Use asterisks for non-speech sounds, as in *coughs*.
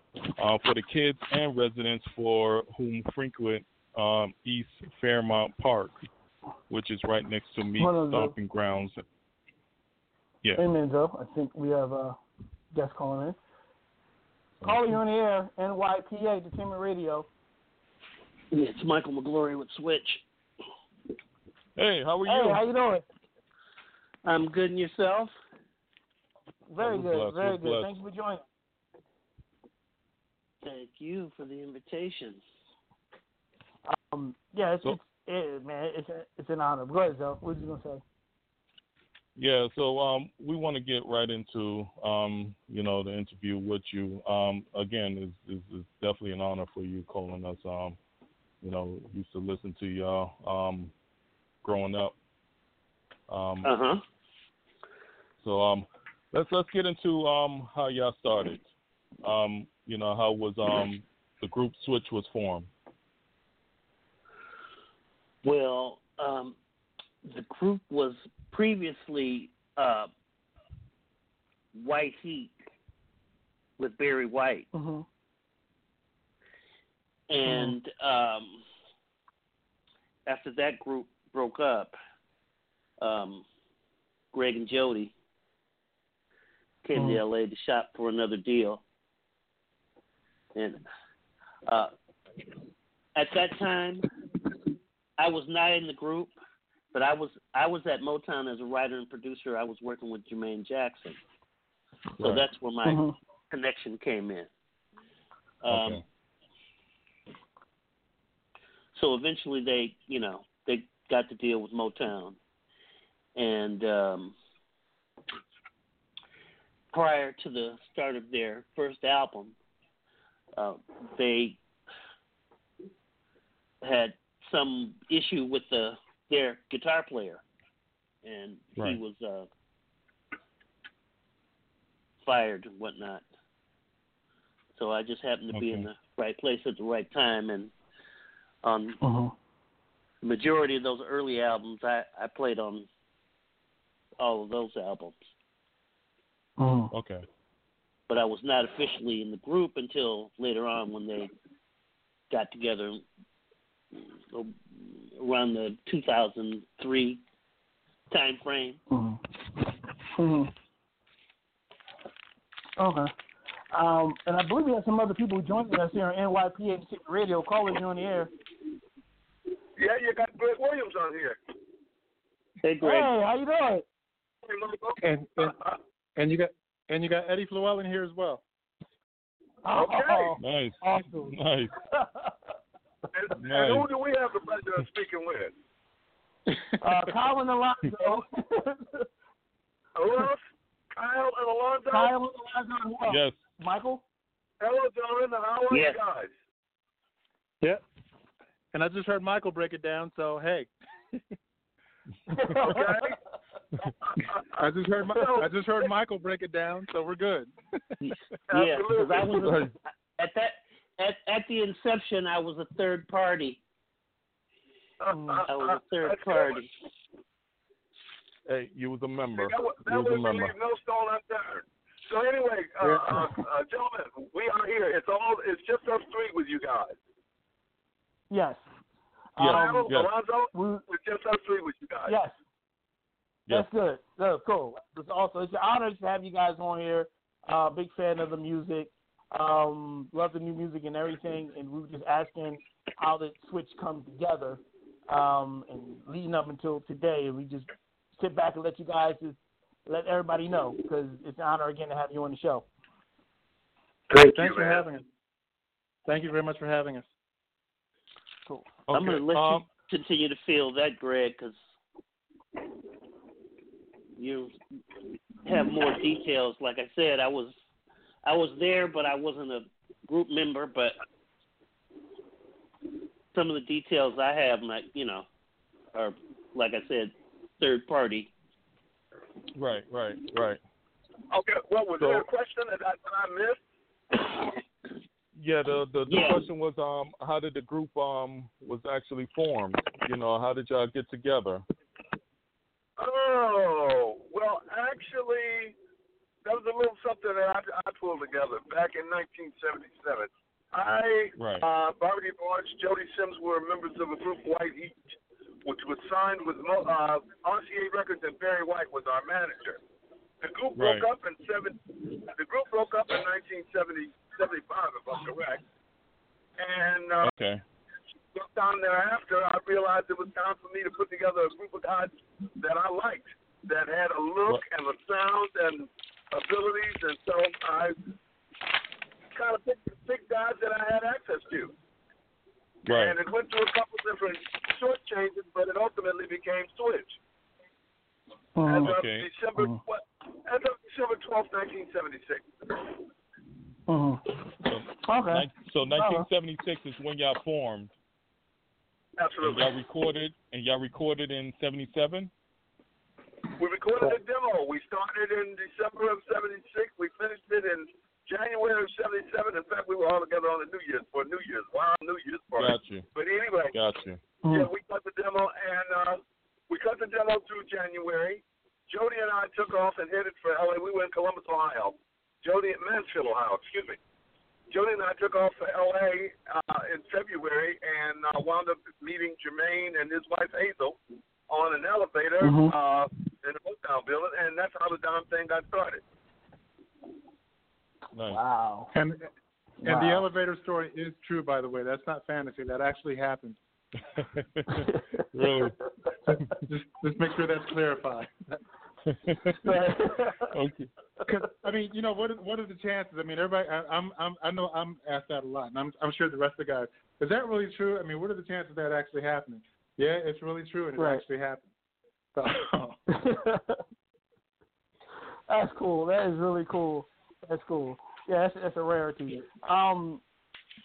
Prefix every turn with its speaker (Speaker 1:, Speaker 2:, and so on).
Speaker 1: uh, for the kids and residents for whom frequent um, East Fairmount Park, which is right next to Meek's
Speaker 2: One of the-
Speaker 1: stomping grounds. Yeah.
Speaker 2: Amen, Zoe. I think we have a guest calling in. Caller, you're on the air. NYPA Entertainment Radio.
Speaker 3: It's Michael McGlory with Switch.
Speaker 1: Hey, how are you?
Speaker 2: Hey, how you doing?
Speaker 3: I'm good and yourself?
Speaker 2: Very good,
Speaker 1: blessed,
Speaker 2: very good.
Speaker 1: blessed.
Speaker 2: Thank you for joining.
Speaker 3: Thank you for the invitation.
Speaker 2: Um, yeah, it's,
Speaker 1: So-
Speaker 2: it's it, man, it's a, it's an honor. Go ahead, Zoe. What was you gonna say?
Speaker 1: Yeah, so um, we want to get right into um, you know the interview with you. Um, again, it's, it's, it's definitely an honor for you calling us. Um, you know, used to listen to y'all um, growing up. Um,
Speaker 3: Uh huh.
Speaker 1: So um, let's let's get into um how y'all started. Um, you know how was um the group Switch was formed.
Speaker 3: Well, um, the group was previously uh, White Heat with Barry White,
Speaker 2: hmm
Speaker 3: and um, after that group broke up, um, Greg and Jody came to LA to shop for another deal, and uh, at that time, I was not in the group, but I was I was at Motown as a writer and producer. I was working with Jermaine Jackson, so
Speaker 1: Right.
Speaker 3: that's where my
Speaker 2: hmm
Speaker 3: connection came in. Um,
Speaker 1: Okay.
Speaker 3: So eventually, they you know got the deal with Motown, and um, prior to the start of their first album, uh, they had some issue with the their guitar player, and
Speaker 1: Right.
Speaker 3: he was uh, fired and whatnot. So I just happened to be in the right place at the right time, and on
Speaker 2: hmm
Speaker 3: the majority of those early albums, I I played on all of those albums,
Speaker 2: hmm
Speaker 1: Okay.
Speaker 3: but I was not officially in the group until later on when they got together around the 2003 time frame.
Speaker 2: hmm hmm Okay. Um, and I believe we have some other people joining us here on NYPA Radio. Callers, you're on the air.
Speaker 4: Yeah, you got Greg Williams on here.
Speaker 3: Hey, Greg.
Speaker 2: Hey, how you doing?
Speaker 4: Hey.
Speaker 5: And and, and you got and you got Eddie Fluellen here as well.
Speaker 2: Oh,
Speaker 1: Nice.
Speaker 2: awesome. *laughs*
Speaker 1: Nice.
Speaker 4: and,
Speaker 1: Nice.
Speaker 4: and who do we have the pleasure of speaking with?
Speaker 2: uh, Colin Alonso.
Speaker 4: Who else? Kyle and Alonzo?
Speaker 2: Kyle Alonso. Who else?
Speaker 1: Yes.
Speaker 2: Michael.
Speaker 4: Hello, gentlemen. How are
Speaker 3: Yes.
Speaker 4: you guys?
Speaker 5: Yeah. And I just heard Michael break it down, so hey. *laughs* okay. I just heard Mi- I just heard Michael break it down, so we're good. *laughs*
Speaker 3: Yeah, because I was a, at that at at the inception, I was a third party. I was a third *laughs* party.
Speaker 1: Hey, you was a member.
Speaker 4: That, wa-
Speaker 1: You
Speaker 4: that
Speaker 1: was a member.
Speaker 4: no stone unturned. So anyway, uh, uh, uh, gentlemen, we are here. It's all. It's just us three with you guys.
Speaker 2: Yes.
Speaker 1: Yes.
Speaker 2: Um,
Speaker 4: Kyle,
Speaker 1: yes.
Speaker 4: Alonzo,
Speaker 2: we,
Speaker 4: it's just us three with you guys.
Speaker 2: yes.
Speaker 1: Yes.
Speaker 2: That's good. Good, cool. It's also it's an honor to have you guys on here. Uh, big fan of the music. Um, love the new music and everything. And we were just asking how the switch comes together. Um, and leading up until today, and we just sit back and let you guys just let everybody know because it's an honor again to have you on the show.
Speaker 4: Thank
Speaker 5: Thanks
Speaker 4: you,
Speaker 5: for
Speaker 4: man.
Speaker 5: having us. Thank you very much for having us.
Speaker 3: I'm going to let
Speaker 1: um,
Speaker 3: you continue to feel that, Greg, because you have more details. Like I said, I was I was there, but I wasn't a group member. But some of the details I have, like you know, are like I said, third party.
Speaker 1: Right, right, right.
Speaker 4: Okay. Well, was
Speaker 1: So-
Speaker 4: there a question that I, that I missed? *coughs*
Speaker 1: Yeah, the the, the
Speaker 3: Yeah.
Speaker 1: question was um how did the group um was actually formed? You know, how did y'all get together?
Speaker 4: Oh, well, actually, that was a little something that I, I pulled together back in 1977. I,
Speaker 1: Right.
Speaker 4: uh, Barbara Barnes, Jody Sims were members of a group White Heat, which was signed with uh, RCA Records, and Barry White was our manager. The group
Speaker 1: Right.
Speaker 4: broke up in seven. The group broke up in 1970, 75, if I'm correct. And uh,
Speaker 1: Okay.
Speaker 4: sometime thereafter, I realized it was time for me to put together a group of guys that I liked, that had a look and a sound and abilities, and so I kind of picked, picked guys that I had access to.
Speaker 1: Right.
Speaker 4: And it went through a couple different short changes, but it ultimately became Switch. As of
Speaker 1: Okay.
Speaker 4: December,
Speaker 2: Mhm.
Speaker 4: what, as of December 12, 1976.
Speaker 2: hmm
Speaker 1: So,
Speaker 2: Okay.
Speaker 1: nin- so 1976 is when y'all formed. And
Speaker 4: Absolutely.
Speaker 1: y'all recorded and y'all recorded in 77.
Speaker 4: We recorded a demo. We started in December of '76. We finished it in January of '77. In fact, we were all together on the New Year's for New Year's, wild New Year's party.
Speaker 1: Got you.
Speaker 4: But anyway,
Speaker 1: Got you.
Speaker 4: yeah, we cut the demo and uh, we cut the demo through January. Jody and I took off and headed for LA. We were in Columbus, Ohio. Jody at Mansfield, Ohio. Excuse me. Jody and I took off for L.A. Uh, in February and uh, wound up meeting Jermaine and his wife Hazel on an elevator
Speaker 2: Mhm.
Speaker 4: uh, in a hotel building, and that's how the damn thing got started.
Speaker 1: Nice.
Speaker 2: Wow.
Speaker 5: And and the elevator story is true, by the way. That's not fantasy. That actually happened. *laughs*
Speaker 1: really? *laughs*
Speaker 5: Just just make sure that's clarified. *laughs*
Speaker 1: okay.
Speaker 5: 'Cause, I mean, you know, what are, what are the chances? I mean, everybody. I, I'm I'm I know I'm asked that a lot, and I'm I'm sure the rest of the guys. Is that really true? I mean, what are the chances of that actually happening? Yeah, it's really true, and it
Speaker 2: Right.
Speaker 5: actually happened. So,
Speaker 2: That's cool. That is really cool. That's cool. Yeah, that's, that's a rarity. Um,